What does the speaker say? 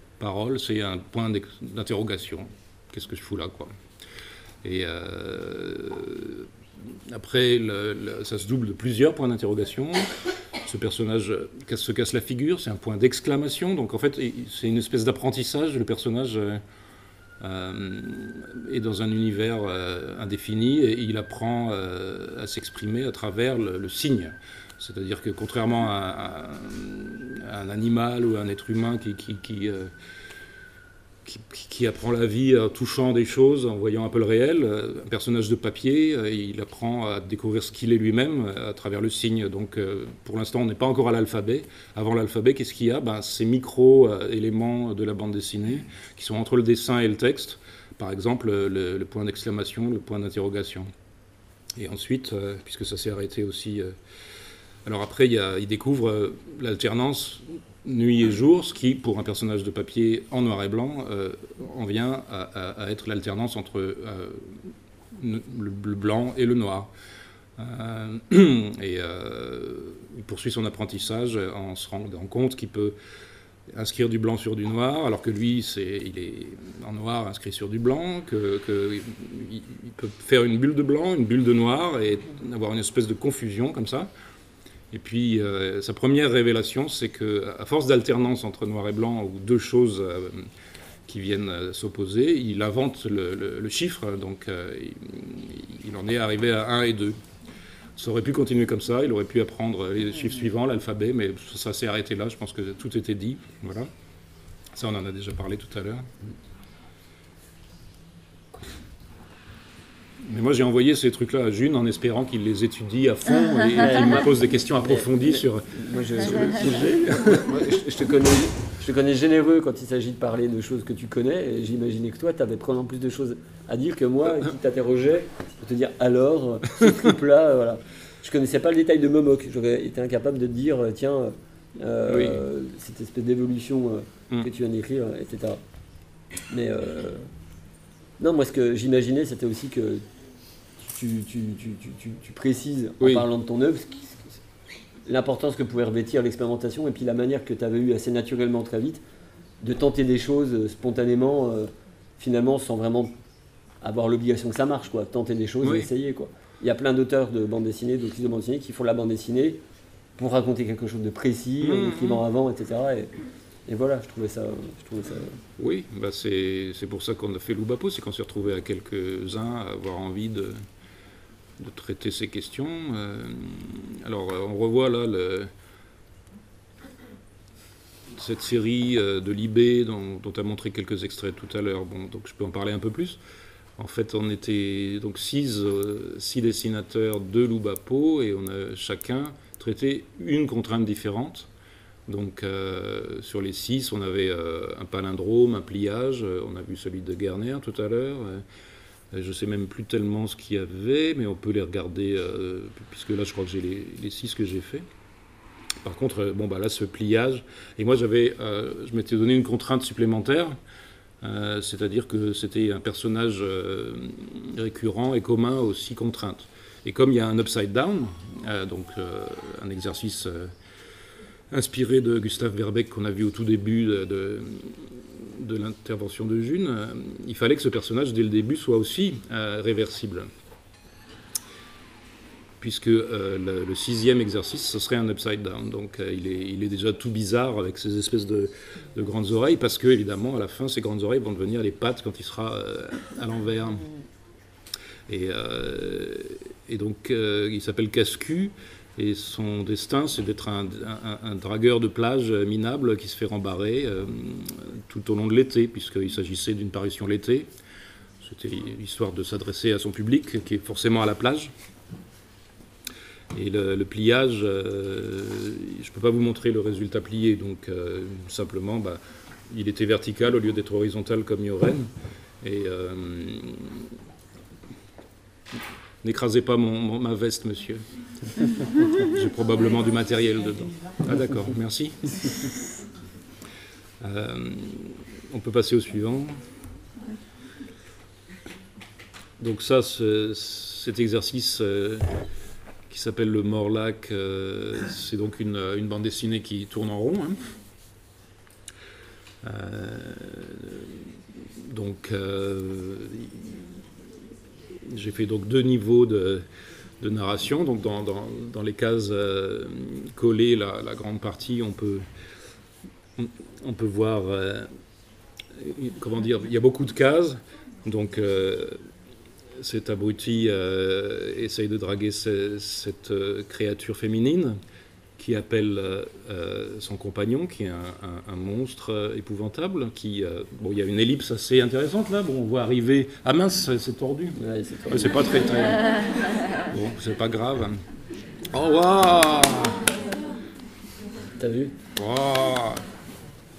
parole, c'est un point d'interrogation. Qu'est-ce que je fous là, quoi? Euh, après, ça se double de plusieurs points d'interrogation. Ce personnage se casse la figure, c'est un point d'exclamation. Donc en fait, c'est une espèce d'apprentissage. Le personnage euh, est dans un univers indéfini et il apprend à s'exprimer à travers le, signe. C'est-à-dire que contrairement à, un animal ou à un être humain qui, apprend la vie en touchant des choses, en voyant un peu le réel. Euh, un personnage de papier, euh, il apprend à découvrir ce qu'il est lui-même euh, à travers le signe. Donc pour l'instant, on n'est pas encore à l'alphabet. Avant l'alphabet, qu'est-ce qu'il y a? Ben, Ces micro-éléments de la bande dessinée qui sont entre le dessin et le texte. Par exemple, le, point d'exclamation, le point d'interrogation. Et ensuite, puisque ça s'est arrêté aussi... alors après, il découvre l'alternance nuit et jour, ce qui, pour un personnage de papier en noir et blanc, euh, en vient à, être l'alternance entre euh, le, blanc et le noir. Euh, et il poursuit son apprentissage en se rendant compte qu'il peut inscrire du blanc sur du noir, alors que lui, il est en noir inscrit sur du blanc, que peut faire une bulle de blanc, une bulle de noir, et avoir une espèce de confusion comme ça. Et puis, euh, sa première révélation, c'est qu'à force d'alternance entre noir et blanc, ou deux choses euh, qui viennent euh, s'opposer, il invente le, chiffre, donc il, en est arrivé à 1 et 2. Ça aurait pu continuer comme ça, il aurait pu apprendre les chiffres suivants, l'alphabet, mais ça s'est arrêté là, je pense que tout était dit. Voilà. Ça, on en a déjà parlé tout à l'heure. Mais moi, j'ai envoyé ces trucs-là à June en espérant qu'il les étudie à fond et, qu'il me pose des questions approfondies sur, moi, je, sur le sujet. je, te connais, je te connais généreux quand il s'agit de parler de choses que tu connais. Et j'imaginais que toi, tu avais probablement plus de choses à dire que moi, qui t'interrogeais pour te dire alors, ce truc-là, voilà. Je connaissais pas le détail de Momok. J'aurais été incapable de dire, tiens, euh, cette espèce d'évolution euh, mm. que tu viens d'écrire, etc. Mais euh, non, moi, ce que j'imaginais, c'était aussi que tu, précises en parlant de ton œuvre l'importance que pouvait revêtir l'expérimentation et puis la manière que tu avais eu assez naturellement très vite de tenter des choses euh, spontanément, euh, finalement sans vraiment avoir l'obligation que ça marche, quoi. Tenter des choses et essayer, quoi. Il y a plein d'auteurs de bande dessinée, d'autrices de bande dessinée qui font la bande dessinée pour raconter quelque chose de précis, en mmh, écrivant mmh. avant, etc. Et, voilà, je trouvais ça. Je ça... Oui, bah c'est pour ça qu'on a fait Loubapo, c'est qu'on s'est retrouvé à quelques-uns à avoir envie de, de traiter ces questions. Euh, alors, euh, on revoit là cette série euh, de Libé dont, dont as montré quelques extraits tout à l'heure. Bon, donc je peux en parler un peu plus. En fait, on était donc six, six dessinateurs de Loubapo et on a chacun traité une contrainte différente. Donc sur les six, on avait un palindrome, un pliage, on a vu celui de Gerner tout à l'heure, euh, je ne sais même plus tellement ce qu'il y avait, mais on peut les regarder, euh, puisque là je crois que j'ai les, six que j'ai fait. Par contre, euh, bon, bah là, ce pliage, et moi j'avais, je m'étais donné une contrainte supplémentaire, c'est-à-dire que c'était un personnage récurrent et commun aux six contraintes. Et comme il y a un upside down, donc un exercice inspiré de Gustave Verbeck qu'on a vu au tout début de l'intervention de June, euh, il fallait que ce personnage, dès le début, soit aussi euh, réversible. Puisque euh, le, sixième exercice, ce serait un upside down. Donc il, est, déjà tout bizarre avec ces espèces de, grandes oreilles, parce que, évidemment, à la fin, ces grandes oreilles vont devenir les pattes quand il sera à l'envers. Et, et, donc, il s'appelle Cascu. Et son destin, c'est d'être un, dragueur de plage minable qui se fait rembarrer euh, tout au long de l'été, puisqu'il s'agissait d'une parution l'été. C'était l'histoire de s'adresser à son public, qui est forcément à la plage. Et le, pliage, euh, je ne peux pas vous montrer le résultat plié, donc euh, simplement, bah, il était vertical au lieu d'être horizontal comme Yoren. Et N'écrasez pas mon, ma veste, monsieur. J'ai probablement du matériel dedans. Ah d'accord, merci. Euh, on peut passer au suivant. Donc ça, cet exercice euh, qui s'appelle le Morlac, euh, c'est donc une, bande dessinée qui tourne en rond. Hein. donc j'ai fait donc deux niveaux de, narration. Donc dans, les cases collées, la, grande partie, on peut, on peut voir, comment dire, il y a beaucoup de cases. Donc cet abruti essaye de draguer cette créature féminine qui appelle euh, euh, son compagnon, qui est un, monstre euh, épouvantable. Qui, bon, il y a une ellipse assez intéressante là. Bon, on voit arriver. Ah mince, c'est tordu. c'est pas très très. Bon, c'est pas grave. Oh waouh T'as vu? Waouh